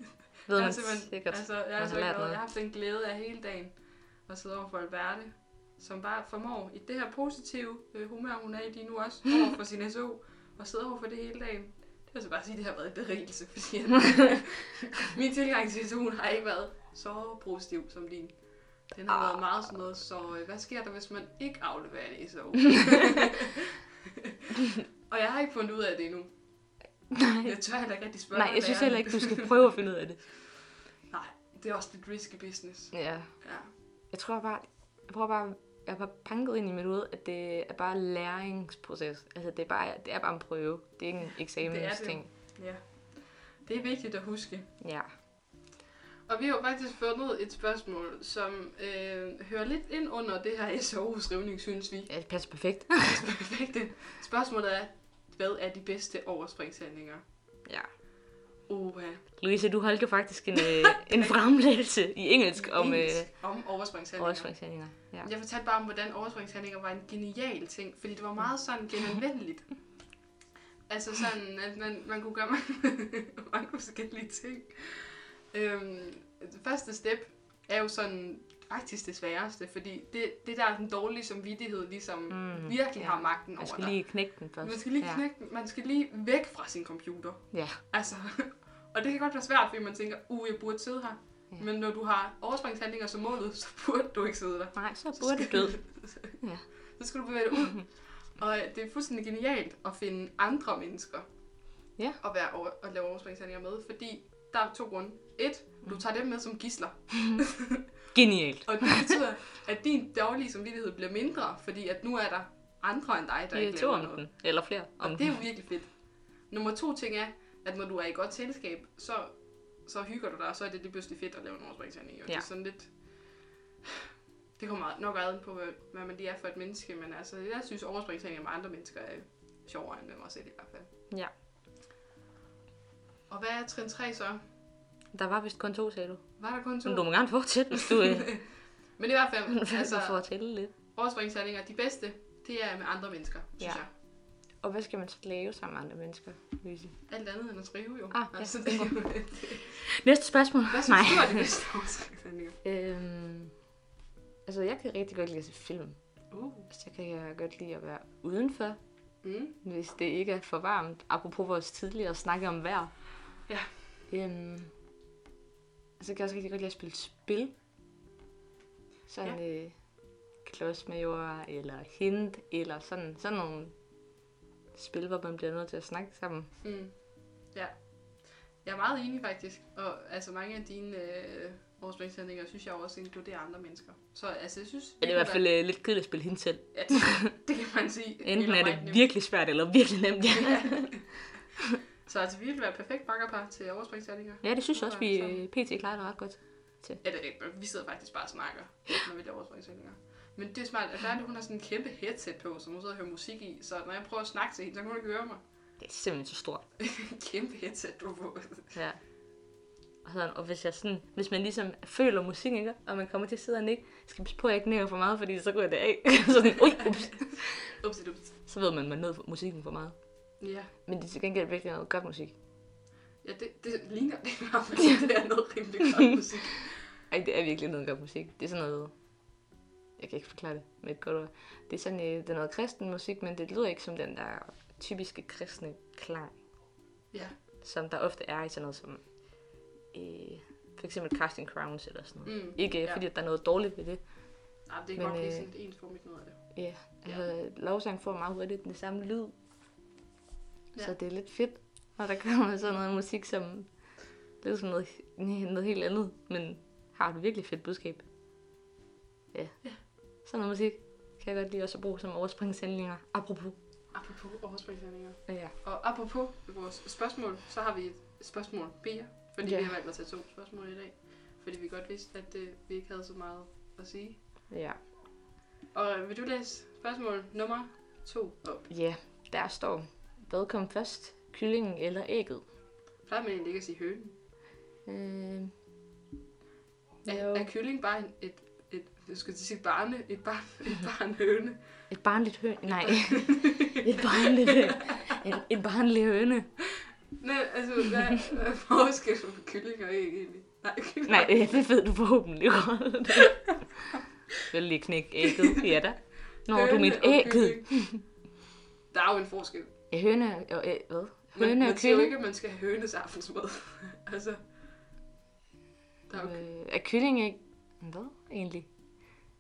man har simpelthen- sikkert. altså, jeg, har har simpelthen lært været- noget. jeg har haft en glæde af hele dagen at sidde over for Alberte, som bare formår i det her positive øh, humør, hun er i lige nu også, over for sin SO, og sidde over for det hele dagen. Det vil så bare sige, at det har været en berigelse, fordi at min tilgang til SO'en har ikke været så positiv som din. Den har Ah. været meget sådan noget, så øh, hvad sker der, hvis man ikke afleverer en SO? og jeg har ikke fundet ud af det endnu. Nej. Jeg tør heller ikke rigtig spørge Nej, jeg synes læreren. heller ikke, du skal prøve at finde ud af det. Nej, det er også lidt risky business. Ja. Ja. Jeg tror bare, jeg prøver bare, jeg har bare panket ind i mit hoved, at det er bare læringsproces. Altså, det er bare, det er bare en prøve. Det er ikke en eksamensting. Ja, det er vigtigt at huske. Ja. Og vi har jo faktisk fundet et spørgsmål, som øh, hører lidt ind under det her SOU-skrivning, synes vi. ja, det passer perfekt. Perfekte. Spørgsmålet er, hvad er de bedste overspringshandlinger? ja. Oha. Louise, du holdt jo faktisk en, øh, en fremlæggelse i engelsk om øh, Engelsk om overspringshandlinger. overspringshandlinger. Ja. Jeg fortalte bare om, hvordan overspringshandlinger var en genial ting, fordi det var meget sådan genanvendeligt. Altså sådan, at man, man kunne gøre mange forskellige ting. Øhm, det første step er jo sådan faktisk det sværeste, fordi det, det der er den dårlige samvittighed ligesom Mm, mm, virkelig ja. har magten over Man skal dig. lige knække den først. Man skal lige knække, den. man skal lige væk fra sin computer. Ja. ja. Altså, og det kan godt være svært, fordi man tænker, uh, jeg burde sidde her. Ja. Men når du har overspringshandlinger som målet, så burde du ikke sidde der. Nej, så Så burde du skal- død. Ja. så skal du bevæge dig ud. Og øh, det er fuldstændig genialt at finde andre mennesker Ja. at, være over, at lave overspringshandlinger med, fordi der er to grunde. Et, Mm. du tager dem med som gisler, Genialt. og det betyder, at din dårlige samvittighed bliver mindre, fordi at nu er der andre end dig, der Vi er ikke to laver om noget. den. Eller flere om Og det er den. jo virkelig fedt. Nummer to ting er, at når du er i godt selskab, så, så hygger du dig, og så er det lige pludselig fedt at lave en overspringshandling. Ja. Det Ja. er sådan lidt... Det kommer meget- nok an på, hvad- hvad man lige er for et menneske, men altså, jeg synes, overspringshandlinger med andre mennesker er sjovere end med mig selv i hvert fald. Ja. Og hvad er trin 3 så? Der var vist kun to, sagde du. Var der kun to? Men du må gerne fortsætte, hvis du øh, Men i hvert fald, altså... altså, får til lidt. overspringshandlinger, de bedste, det er med andre mennesker, synes Ja. jeg. Og hvad skal man så lave sammen med andre mennesker, Louise? Alt andet end at skrive jo. Ah, ja, altså, det er jo Næste spørgsmål. Hvad synes du er de bedste overspringshandlinger? Øhm, altså, jeg kan rigtig godt lide at se film. Uh. Altså, jeg kan jeg godt lide at være udenfor, Mm. hvis det ikke er for varmt. Apropos vores tidligere snakke om vejr. Ja. Øhm, altså, jeg kan også rigtig godt lide at spille spil. Sådan ja. øh, klodsmajor, eller hint, eller sådan, sådan nogle spil, hvor man bliver nødt til at snakke sammen. Mm. Ja. Jeg er meget enig faktisk, og altså mange af dine øh, overspringshandlinger synes jeg også inkluderer andre mennesker. Så altså, jeg synes... Ja, det er i hvert fald øh, lidt kedeligt at spille hende selv. Ja, det, det kan man sige. Enten Eller er meget det nemt. virkelig svært, eller virkelig nemt. Ja, Så altså, vi ville være perfekt bakkerpar til overspringshandlinger. ja det synes jeg også, vi Sådan. øh, pt. klarer det ret godt. Ja, det, er- øh, vi sidder faktisk bare og snakker, når vi laver overspringshandlinger. Men det er smart, at Verle, hun har sådan en kæmpe headset på, som hun sidder og hører musik i. Så når jeg prøver at snakke til hende, så kan hun ikke høre mig. Det er simpelthen så stort. kæmpe headset, du har på. Ja. Og, sådan, og hvis, jeg sådan, hvis man ligesom føler musik, ikke? og man kommer til at sidde og nikke, skal passe på, at jeg ikke nikker for meget, fordi så går det af. sådan, ui, ups. Upsi, upsi. Så ved man, at man nød musikken for meget. Ja. Men det er til gengæld virkelig noget godt musik. Ja, det, det ligner det, i hvert fald, det er noget rimelig godt musik. Ej, det er virkelig noget godt musik. Det er sådan noget... Jeg kan ikke forklare det med et godt ord. Det er sådan, øh, det er noget kristen musik, men det lyder ikke som den der typiske kristne klang. Ja. som der ofte er i sådan noget som øh, for eksempel Casting Crowns eller sådan noget. Mm. Mm. Ikke ja. ja. fordi, at der er noget dårligt ved det. Nej, det kan Men, godt blive øh, sådan et ensformigt noget af det. Ja, altså lovsang får meget hurtigt den samme lyd. Ja. Ja. Så det er lidt fedt, når der kommer sådan noget musik, som lyder som noget, noget helt andet, men har et virkelig fedt budskab. Ja. Ja. Sådan noget musik kan jeg godt lide også at bruge som overspringshandlinger. Apropos. Apropos overspringshandlinger. Ja. Og apropos vores spørgsmål, så har vi et spørgsmål B, fordi Ja. vi har valgt at tage to spørgsmål i dag. Fordi vi godt vidste, at øh, vi ikke havde så meget at sige. Ja. Og øh, vil du læse spørgsmål nummer to op? Ja, der står, hvad kom først, kyllingen eller ægget? Plejer man egentlig ikke at sige hønen? Øh, Er, jo. er kylling bare en, et, et, jeg skulle til at sige barne, et barn, et barn høne? Et barnligt høn. Nej. et barnligt høn. En, en barnlig høne. Nej, altså, hvad, hvad er forskellen på kylling og æg egentlig? Nej, kylling. Nej, øh, det ved du forhåbentlig godt. Vil lige knække ægget. Ja da. Når du Høne mit og ægget. kylling. Der er jo en forskel. Ja, høne og æg, hvad? Men Høne man og siger jo kylling. ikke, at man skal have hønes aftensmad. altså, der er jo Øh, er kylling ikke... Hvad egentlig?